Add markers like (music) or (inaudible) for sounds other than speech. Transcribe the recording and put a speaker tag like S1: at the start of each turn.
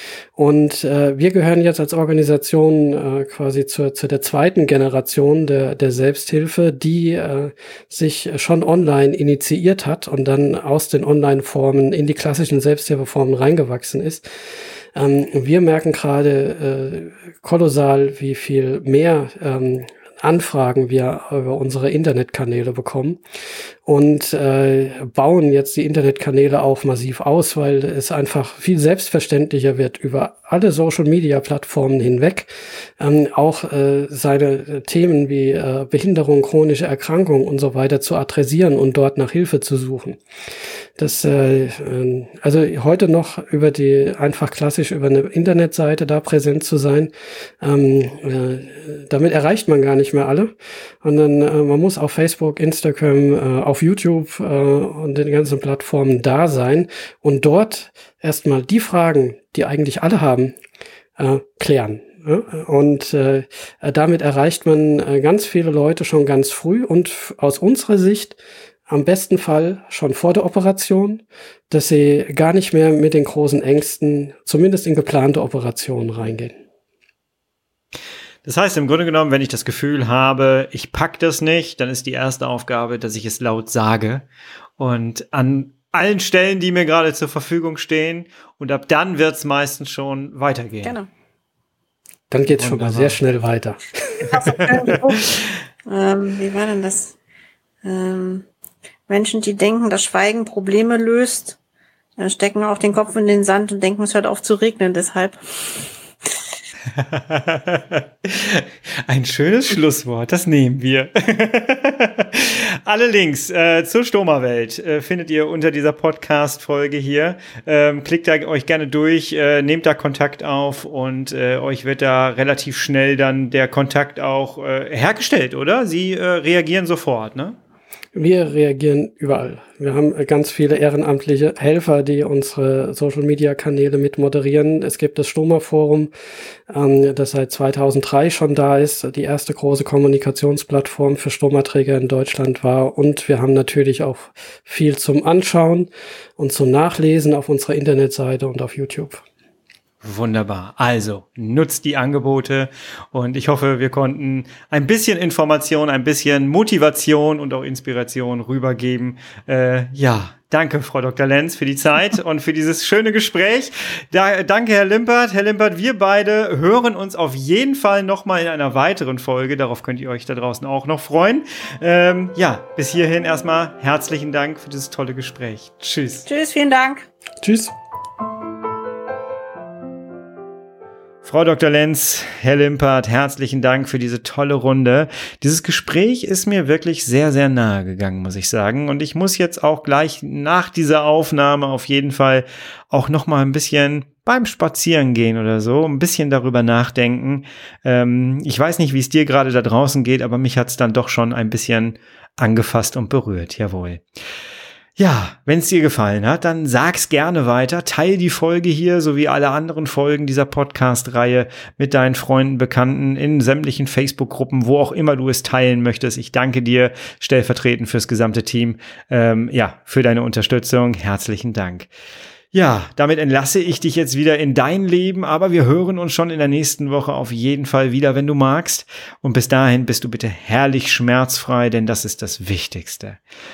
S1: Und äh, wir gehören jetzt als Organisation äh, quasi zur, zu der zweiten Generation der, der Selbsthilfe, die äh, sich schon online initiiert hat und dann aus den Online-Formen in die klassischen Selbsthilfeformen reingewachsen ist. Ähm, wir merken gerade äh, kolossal, wie viel mehr ähm, Anfragen wir über unsere Internetkanäle bekommen und äh, bauen jetzt die Internetkanäle auch massiv aus, weil es einfach viel selbstverständlicher wird, über alle Social-Media-Plattformen hinweg ähm, auch äh, seine Themen wie äh, Behinderung, chronische Erkrankung und so weiter zu adressieren und dort nach Hilfe zu suchen. Das, äh, äh, also heute noch über die, einfach klassisch über eine Internetseite da präsent zu sein, ähm, äh, damit erreicht man gar nicht mehr alle. Und dann, äh, man muss auf Facebook, Instagram, äh, auf YouTube äh, und den ganzen Plattformen da sein und dort erstmal die Fragen, die eigentlich alle haben, äh, klären. Und äh, damit erreicht man ganz viele Leute schon ganz früh und aus unserer Sicht am besten Fall schon vor der Operation, dass sie gar nicht mehr mit den großen Ängsten, zumindest in geplante Operationen reingehen.
S2: Das heißt im Grunde genommen, wenn ich das Gefühl habe, ich pack das nicht, dann ist die erste Aufgabe, dass ich es laut sage und an allen Stellen, die mir gerade zur Verfügung stehen. Und ab dann wird es meistens schon weitergehen. Genau.
S1: Dann geht es schon mal sehr schnell weiter. (laughs)
S3: ähm, wie war denn das? Ähm, Menschen, die denken, dass Schweigen Probleme löst, äh, stecken auch den Kopf in den Sand und denken, es hört auf zu regnen deshalb. (laughs)
S2: Ein schönes Schlusswort, das nehmen wir. (laughs) Alle Links äh, zur Stoma-Welt äh, findet ihr unter dieser Podcast-Folge hier. Ähm, klickt da euch gerne durch, äh, nehmt da Kontakt auf und äh, euch wird da relativ schnell dann der Kontakt auch äh, hergestellt, oder? Sie reagieren sofort, ne?
S1: Wir reagieren überall. Wir haben ganz viele ehrenamtliche Helfer, die unsere Social-Media-Kanäle mit moderieren. Es gibt das Stoma-Forum, ähm, das seit 2003 schon da ist, die erste große Kommunikationsplattform für Stomaträger in Deutschland war. Und wir haben natürlich auch viel zum Anschauen und zum Nachlesen auf unserer Internetseite und auf YouTube.
S2: Wunderbar. Also nutzt die Angebote und ich hoffe, wir konnten ein bisschen Information, ein bisschen Motivation und auch Inspiration rübergeben. Äh, ja, danke, Frau Dr. Lenz, für die Zeit (laughs) und für dieses schöne Gespräch. Da, danke, Herr Limpert. Herr Limpert, wir beide hören uns auf jeden Fall nochmal in einer weiteren Folge. Darauf könnt ihr euch da draußen auch noch freuen. Ähm, ja, bis hierhin erstmal herzlichen Dank für dieses tolle Gespräch. Tschüss.
S3: Tschüss, vielen Dank.
S1: Tschüss.
S2: Frau Dr. Lenz, Herr Limpert, herzlichen Dank für diese tolle Runde. Dieses Gespräch ist mir wirklich sehr, sehr nahe gegangen, muss ich sagen. Und ich muss jetzt auch gleich nach dieser Aufnahme auf jeden Fall auch noch mal ein bisschen beim Spazierengehen oder so ein bisschen darüber nachdenken. Ähm, ich weiß nicht, wie es dir gerade da draußen geht, aber mich hat es dann doch schon ein bisschen angefasst und berührt. Jawohl. Ja, wenn es dir gefallen hat, dann sag's gerne weiter. Teil die Folge hier sowie alle anderen Folgen dieser Podcast-Reihe mit deinen Freunden, Bekannten in sämtlichen Facebook-Gruppen, wo auch immer du es teilen möchtest. Ich danke dir stellvertretend fürs gesamte Team. Ähm, ja, für deine Unterstützung. Herzlichen Dank. Ja, damit entlasse ich dich jetzt wieder in dein Leben, aber wir hören uns schon in der nächsten Woche auf jeden Fall wieder, wenn du magst. Und bis dahin bist du bitte herrlich schmerzfrei, denn das ist das Wichtigste.